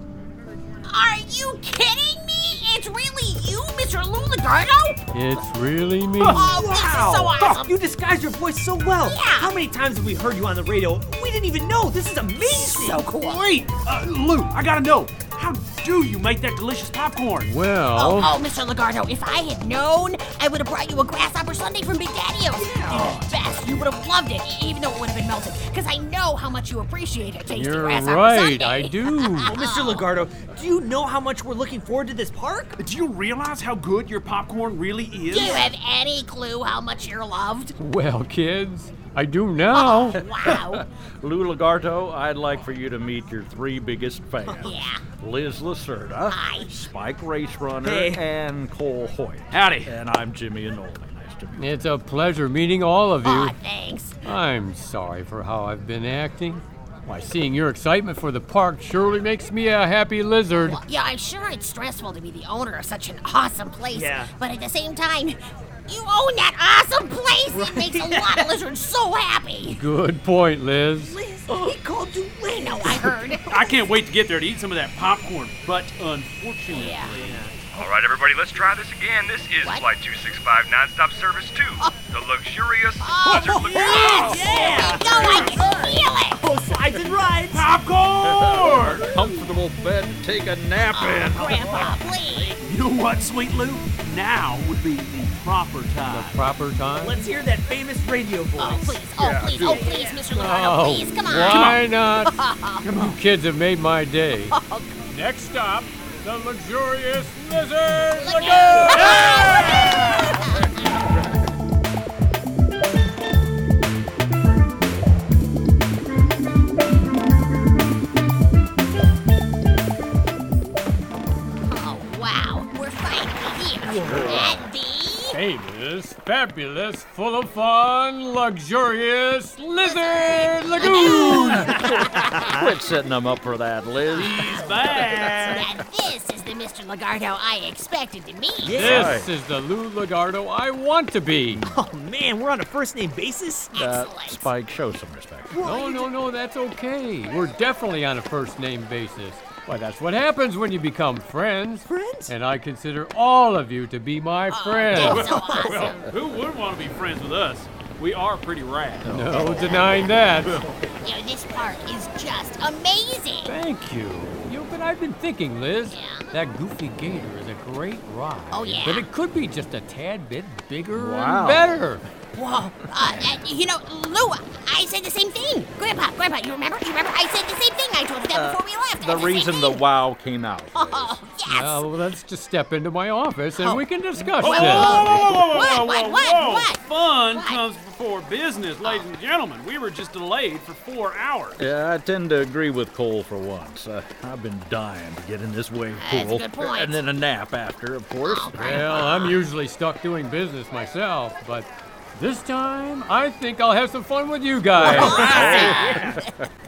Are you kidding me? It's really you, Mr. Lou Lagardo? It's really me. Oh, this is so Fuck, awesome. you disguise your voice so well. How many times have we heard you on the radio? We didn't even know. This is amazing. So cool. Wait, uh, Lou, I gotta know, how do you make that delicious popcorn? Well, Oh, oh, Mr. Lagardo, if I had known, I would have brought you a grasshopper sundae from Big Daddy-O's. You best. You would have loved it, e- even though it would have been melted, because I know how much you appreciate a tasty you're grasshopper right, sundae. I do. Oh, Mr. Legardo, do you know how much we're looking forward to this park? Do you realize how good your popcorn really is? Do you have any clue how much you're loved? Well, kids, I do now. Wow. Lou Lagarto, I'd like for you to meet your three biggest fans. yeah. Liz Lacerda, Hi. Spike Race Runner, Hey. and Cole Hoyt. Howdy. And I'm Jimmy Anoli. Nice to meet you. It's a pleasure meeting all of you. Aw, thanks. I'm sorry for how I've been acting. Why, seeing your excitement for the park surely makes me a happy lizard. Well, yeah, I'm sure it's stressful to be the owner of such an awesome place. Yeah. But at the same time, you own that awesome place. It makes a lot of lizards so happy. Good point, Liz. Liz, he called you Liz. No, I heard. I can't wait to get there to eat some of that popcorn, but unfortunately, Yeah. All right, everybody, let's try this again. This is What? Flight 265 Nonstop Service 2, the luxurious Lizard Lagoon. Yeah. No, I can feel it. Oh, slides and rides. popcorn! Comfortable bed, to take a nap in. Grandpa, please. You know what, Sweet Lou? Now would be the proper time. The proper time? Let's hear that famous radio voice. Oh, please, oh, please, oh, please, Mr. Lombardo, Oh, please, come on. Oh, why not? You kids have made my day. Next stop, the luxurious lizard Oh, Oh, wow, we're finally here. At the Famous, fabulous, full of fun, luxurious lizard lagoon. Quit setting them up for that, Liz. Now this is the Mr. Lagardo I expected to meet. This is the Lou Lagardo I want to be. Oh man, we're on a first name basis. Uh, Spike, show some respect. No, no, no, that's okay. We're definitely on a first name basis. Why, that's what happens when you become friends. Friends? And I consider all of you to be my Oh, friends. Well, who would want to be friends with us? We are pretty rad. No denying that. You know, this park is just amazing. Thank you. You know, but I've been thinking, Liz. That goofy gator is a great ride. Oh, yeah. But it could be just a tad bit bigger Wow. and better. Whoa, uh, uh, you know, Lou, I said the same thing. Grandpa, Grandpa, you remember? You remember? I said the same thing. I told you that Uh, before we left. The reason the wow came out. Oh, yes. Now, Uh, let's just step into my office and we can discuss Oh, this. whoa, whoa, whoa, whoa, whoa, What, whoa, what, what, whoa. what? Fun comes before business, ladies and gentlemen. We were just delayed for four hours. Yeah, I tend to agree with Cole for once. Uh, I've been dying to get in this wave That's a pool. good point. And then a nap after, of course. Well, I'm usually stuck doing business myself, but this time I think I'll have some fun with you guys.